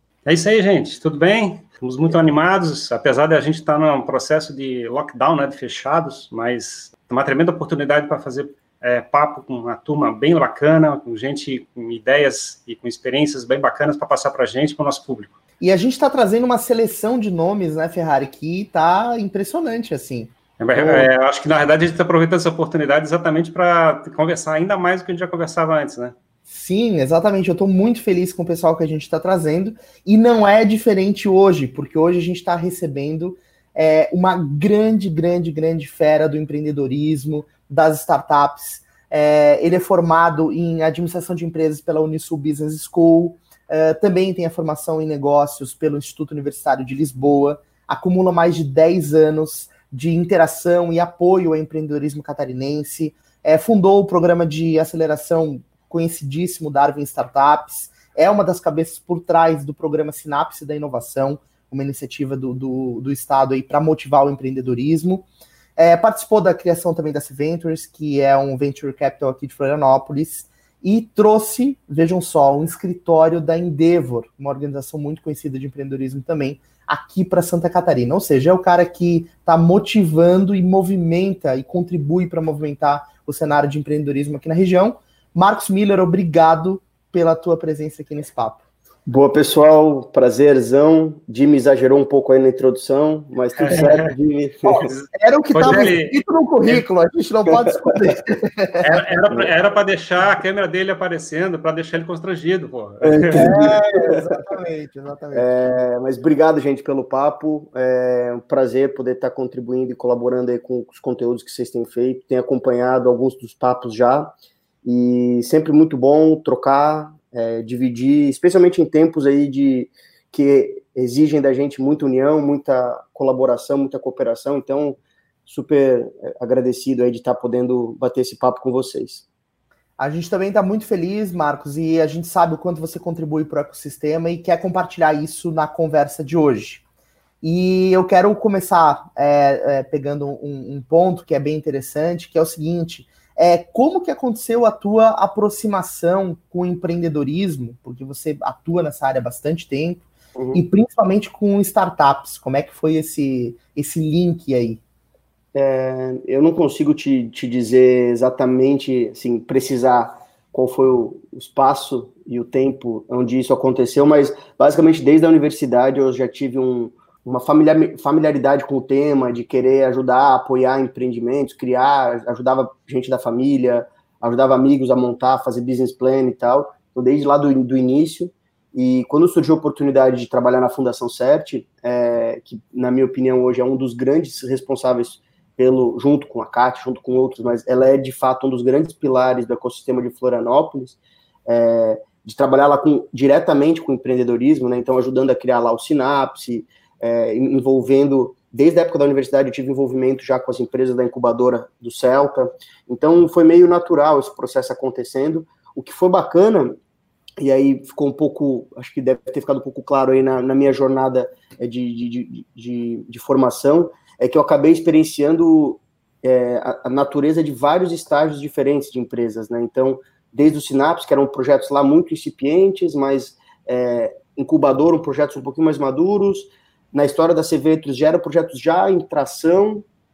É isso aí, gente. Tudo bem? Estamos muito animados, apesar de a gente estar tá num processo de lockdown, né, de fechados, mas é uma tremenda oportunidade para fazer é, papo com uma turma bem bacana, com gente com ideias e com experiências bem bacanas para passar para a gente, para o nosso público. E a gente está trazendo uma seleção de nomes, né, Ferrari, que está impressionante, assim. É, é, acho que, na verdade, a gente está aproveitando essa oportunidade exatamente para conversar ainda mais do que a gente já conversava antes, né? Sim, exatamente. Eu estou muito feliz com o pessoal que a gente está trazendo. E não é diferente hoje, porque hoje a gente está recebendo é, uma grande, grande, grande fera do empreendedorismo, das startups. É, ele é formado em administração de empresas pela Unisul Business School, é, também tem a formação em negócios pelo Instituto Universitário de Lisboa, acumula mais de 10 anos de interação e apoio ao empreendedorismo catarinense, é, fundou o programa de aceleração conhecidíssimo Darwin Startups, é uma das cabeças por trás do programa Sinapse da Inovação, uma iniciativa do, do, do Estado para motivar o empreendedorismo. É, participou da criação também da Ventures, que é um venture capital aqui de Florianópolis, e trouxe, vejam só, um escritório da Endeavor, uma organização muito conhecida de empreendedorismo também, aqui para Santa Catarina. Ou seja, é o cara que está motivando e movimenta e contribui para movimentar o cenário de empreendedorismo aqui na região. Marcos Miller, obrigado pela tua presença aqui nesse papo. Boa, pessoal. Prazerzão. Jimmy exagerou um pouco aí na introdução, mas tudo certo, Jimmy. era o que estava escrito no currículo, a gente não pode esconder. Era para deixar a câmera dele aparecendo, para deixar ele constrangido, pô. É, exatamente, exatamente. É, mas obrigado, gente, pelo papo. É um prazer poder estar contribuindo e colaborando aí com os conteúdos que vocês têm feito. Tenho acompanhado alguns dos papos já. E sempre muito bom trocar, é, dividir, especialmente em tempos aí de que exigem da gente muita união, muita colaboração, muita cooperação. Então, super é, agradecido aí de estar podendo bater esse papo com vocês. A gente também está muito feliz, Marcos, e a gente sabe o quanto você contribui para o ecossistema e quer compartilhar isso na conversa de hoje. E eu quero começar é, é, pegando um, um, ponto que é bem interessante, que é o seguinte: é, como que aconteceu a tua aproximação com o empreendedorismo, porque você atua nessa área há bastante tempo, uhum. e principalmente com startups, como é que foi esse, esse link aí? É, eu não consigo te, te dizer exatamente, assim, precisar qual foi o, o espaço e o tempo onde isso aconteceu, mas basicamente desde a universidade eu já tive um, uma familiar, familiaridade com o tema, de querer ajudar, apoiar empreendimentos, criar, ajudava gente da família, ajudava amigos a montar, fazer business plan e tal. Então, desde lá do, do início. E quando surgiu a oportunidade de trabalhar na Fundação CERT, é, que, na minha opinião, hoje é um dos grandes responsáveis pelo, junto com a CAT, junto com outros, mas ela é, de fato, um dos grandes pilares do ecossistema de Florianópolis, é, de trabalhar lá com, diretamente com empreendedorismo, né, então ajudando a criar lá o Sinapse, é, envolvendo, desde a época da universidade, eu tive envolvimento já com as empresas da incubadora do Celta, então foi meio natural esse processo acontecendo. O que foi bacana, e aí ficou um pouco, acho que deve ter ficado um pouco claro aí na, na minha jornada é, de, de, de, de, formação, é que eu acabei experienciando é, a, a, natureza de vários estágios diferentes de empresas, né? Então, desde o Sinapse, que eram projetos lá muito incipientes, mas é, incubador, um projetos um pouquinho mais maduros, na história da Cvetros já eram projetos já em tração,